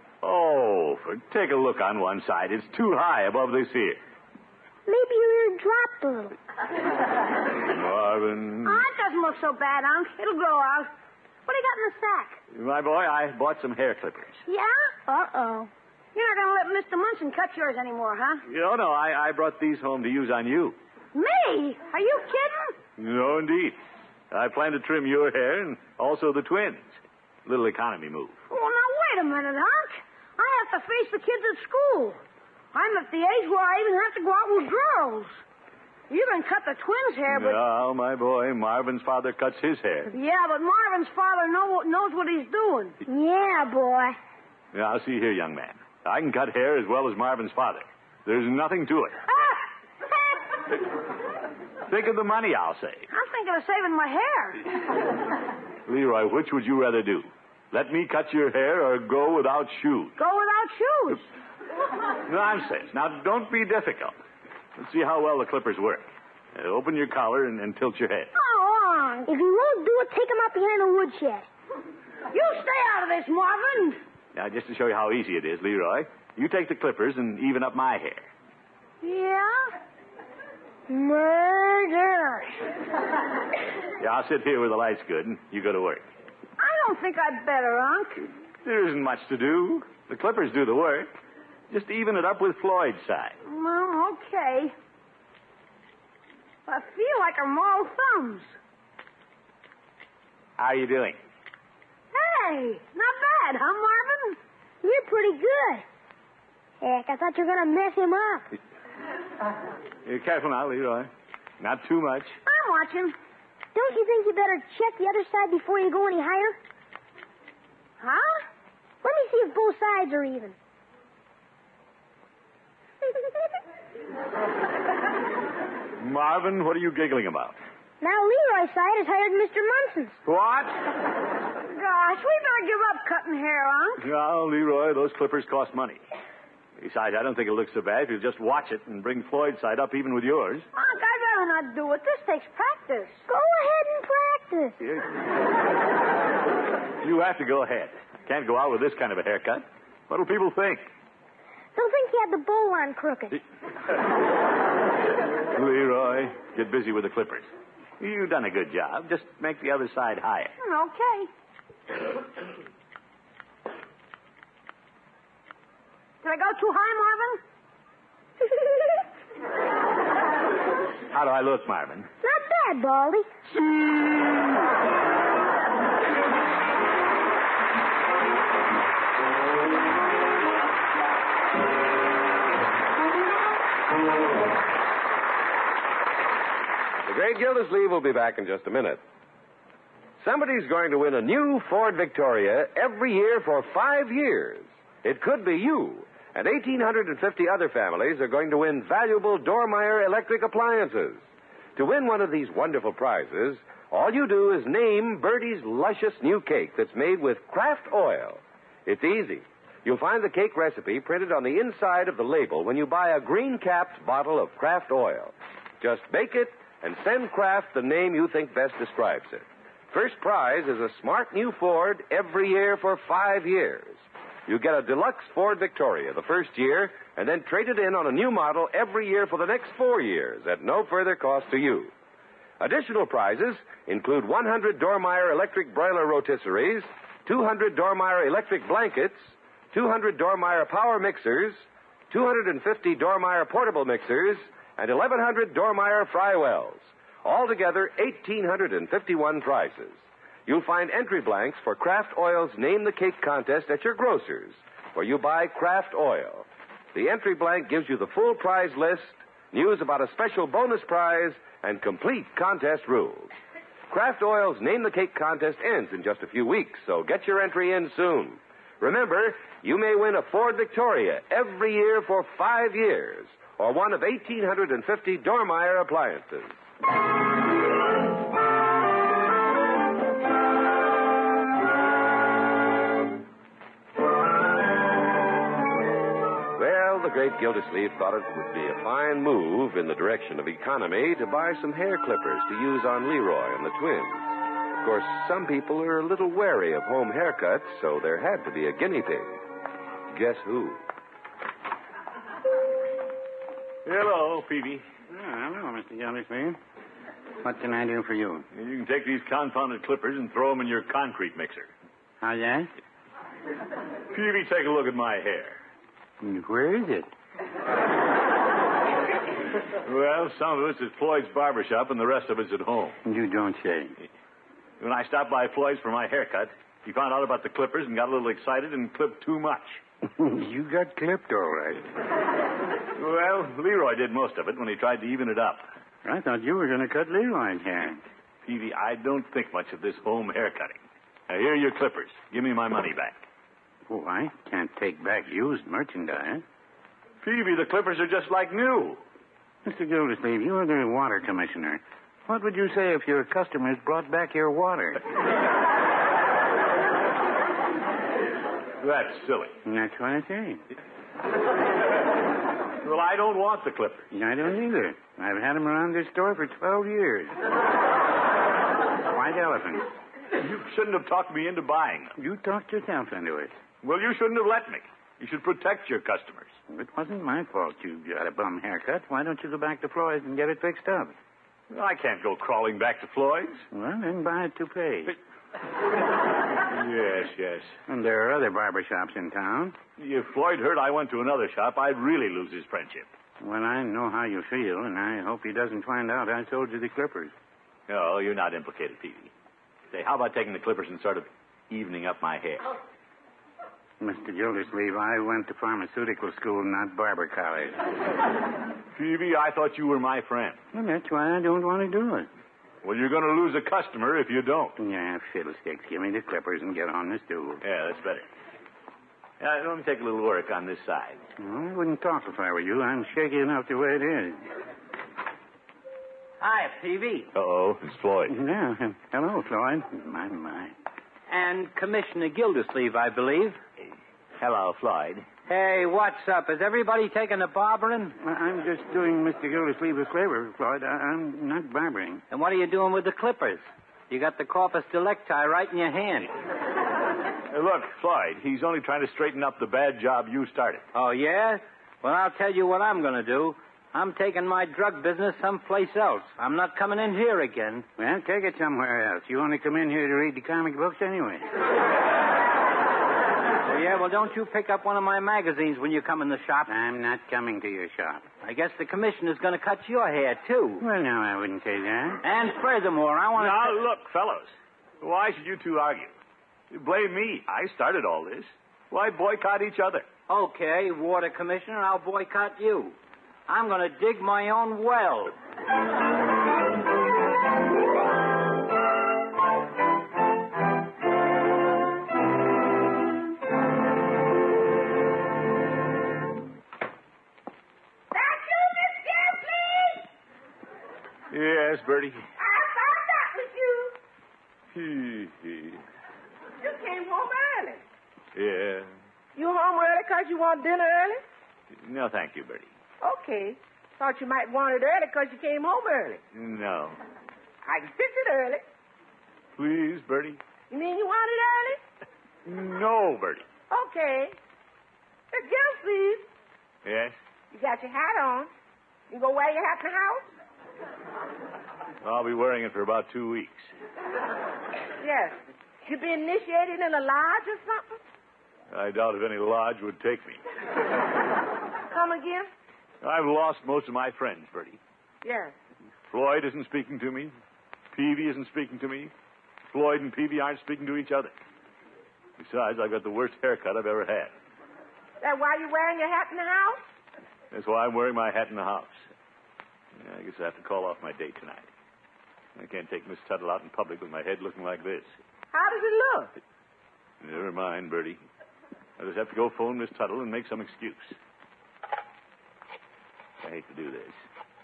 Oh, for- take a look on one side. It's too high above this ear. Maybe your ear dropped a little. Marvin. Oh, it doesn't look so bad, Unc. It'll grow out. What do you got in the sack? My boy, I bought some hair clippers. Yeah? Uh-oh. You're not going to let Mr. Munson cut yours anymore, huh? No, no, I, I brought these home to use on you. Me? Are you kidding? No, indeed. I plan to trim your hair and also the twins. Little economy move. Well, now, wait a minute, Unc. I have to face the kids at school. I'm at the age where I even have to go out with girls. You can cut the twins' hair, but... Now, my boy, Marvin's father cuts his hair. Yeah, but Marvin's father know, knows what he's doing. Yeah, boy. Now, see here, young man. I can cut hair as well as Marvin's father. There's nothing to it. Ah! Think of the money, I'll say. I'm thinking of saving my hair. Leroy, which would you rather do? Let me cut your hair or go without shoes? Go without shoes. Nonsense. Now, don't be difficult. Let's see how well the clippers work. Uh, open your collar and, and tilt your head. Oh, Unc. If you won't do it, take him out behind the woodshed. You stay out of this, Marvin. Now, just to show you how easy it is, Leroy, you take the clippers and even up my hair. Yeah? Murder. Yeah, I'll sit here with the lights good, and you go to work. I don't think I'd better, Unc. There isn't much to do. The clippers do the work. Just even it up with Floyd's side. Well, okay. I feel like I'm all thumbs. How are you doing? Hey, not bad, huh, Marvin? You're pretty good. Heck, I thought you were going to mess him up. You're careful now, Leroy. Not too much. I'm watching. Don't you think you better check the other side before you go any higher? Huh? Let me see if both sides are even. Marvin, what are you giggling about? now Leroy's side is higher than Mr. Munson's. What? Gosh, we better give up cutting hair, Unc. Now, Leroy, those clippers cost money. Besides, I don't think it looks so bad if you just watch it and bring Floyd's side up even with yours. Unc, I'd rather not do it. This takes practice. Go ahead and practice. You have to go ahead. I can't go out with this kind of a haircut. What'll people think? Don't think you had the bowl on crooked. Leroy, get busy with the clippers. You've done a good job. Just make the other side higher. Hmm, Oh, Okay. Did I go too high, Marvin? How do I look, Marvin? Not bad, Baldy. The great Gildersleeve will be back in just a minute. Somebody's going to win a new Ford Victoria every year for five years. It could be you. And 1,850 other families are going to win valuable Dormeyer electric appliances. To win one of these wonderful prizes, all you do is name Bertie's luscious new cake that's made with Kraft oil. It's easy. You'll find the cake recipe printed on the inside of the label when you buy a green capped bottle of Kraft oil. Just bake it and send Kraft the name you think best describes it. First prize is a smart new Ford every year for five years. You get a deluxe Ford Victoria the first year, and then trade it in on a new model every year for the next four years at no further cost to you. Additional prizes include 100 Dormeyer electric broiler rotisseries, 200 Dormeyer electric blankets, 200 Dormeyer power mixers, 250 Dormeyer portable mixers, and 1,100 Dormeyer fry wells. Altogether, 1,851 prizes. You'll find entry blanks for Kraft Oil's Name the Cake contest at your grocer's, where you buy Kraft Oil. The entry blank gives you the full prize list, news about a special bonus prize, and complete contest rules. Kraft Oil's Name the Cake contest ends in just a few weeks, so get your entry in soon. Remember, you may win a Ford Victoria every year for five years, or one of 1,850 Dormeyer appliances. Well, the great Gildersleeve thought it would be a fine move in the direction of economy to buy some hair clippers to use on Leroy and the twins. Of course, some people are a little wary of home haircuts, so there had to be a guinea pig. Guess who? Hello, Peavy. Ah, hello, Mr. Gildersleeve. What can I do for you? You can take these confounded clippers and throw them in your concrete mixer. Oh, yeah? Peavy, take a look at my hair. And Where is it? Well, some of it's at Floyd's barber shop, and the rest of it's at home. You don't say. When I stopped by Floyd's for my haircut, he found out about the clippers and got a little excited and clipped too much. you got clipped all right. Well, Leroy did most of it when he tried to even it up. I thought you were going to cut Leroy's hair. Peavy, I don't think much of this home haircutting. Now, here are your clippers. Give me my money back. Oh, I can't take back used merchandise. Peavy, the clippers are just like new. Mr. Gildersleeve, you are the water commissioner. What would you say if your customers brought back your water? That's silly. And That's what I say. Well, I don't want the clippers. I don't either. I've had them around this store for 12 years. White elephant. You shouldn't have talked me into buying them. You talked yourself into it. Well, you shouldn't have let me. You should protect your customers. It wasn't my fault you got a bum haircut. Why don't you go back to Floyd's and get it fixed up? I can't go crawling back to Floyd's. Well, then buy a toupee. Yes, yes. And there are other barber shops in town. If Floyd heard I went to another shop, I'd really lose his friendship. Well, I know how you feel, and I hope he doesn't find out I sold you the clippers. No, you're not implicated, Peavy. Say, how about taking the clippers and sort of evening up my hair? Mr. Gildersleeve, I went to pharmaceutical school, not barber college. Peavy, I thought you were my friend. Well, that's why I don't want to do it. Well, you're going to lose a customer if you don't. Yeah, fiddlesticks. Give me the clippers and get on the stool. Yeah, that's better. Uh, let me take a little work on this side. Well, I wouldn't talk if I were you. I'm shaky enough the way it is. Hi, Peavy. Uh-oh, it's Floyd. Yeah. Hello, Floyd. My, my. And Commissioner Gildersleeve, I believe. Hello, Floyd. Hey, what's up? Is everybody taking a barbering? Well, I'm just doing Mr. Gildersleeve a favor, Floyd. I, I'm not barbering. And what are you doing with the clippers? You got the corpus delicti right in your hand. look, Floyd, he's only trying to straighten up the bad job you started. Oh, yeah? Well, I'll tell you what I'm going to do. I'm taking my drug business someplace else. I'm not coming in here again. Well, take it somewhere else. You only come in here to read the comic books anyway. Oh, yeah? Well, don't you pick up one of my magazines when you come in the shop. I'm not coming to your shop. I guess the commissioner's going to cut your hair, too. Well, no, I wouldn't say that. And furthermore, I want to. Now, look, fellows. Why should you two argue? Blame me. I started all this. Why boycott each other? Okay, water commissioner, I'll boycott you. I'm going to dig my own well. That you, Miss Gildersleeve? Yes, Bertie. I found out was you. yeah. You came home early. You home early 'cause you want dinner early? No, thank you, Bertie. Okay. Thought you might want it early 'cause you came home early. No. I can fix it early. Please, Bertie. You mean you want it early? No, Bertie. Okay. Miss Gill, please. Yes? You got your hat on. You go wear your hat in the house? I'll be wearing it for about two weeks. Yes. You be initiated in a lodge or something? I doubt if any lodge would take me. Come again? I've lost most of my friends, Bertie. Yes. Floyd isn't speaking to me. Peavy isn't speaking to me. Floyd and Peavy aren't speaking to each other. Besides, I've got the worst haircut I've ever had. That why you wearing your hat in the house? That's why I'm wearing my hat in the house. I guess I have to call off my date tonight. I can't take Miss Tuttle out in public with my head looking like this. How does it look? Never mind, Bertie. I just have to go phone Miss Tuttle and make some excuse. I hate to do this.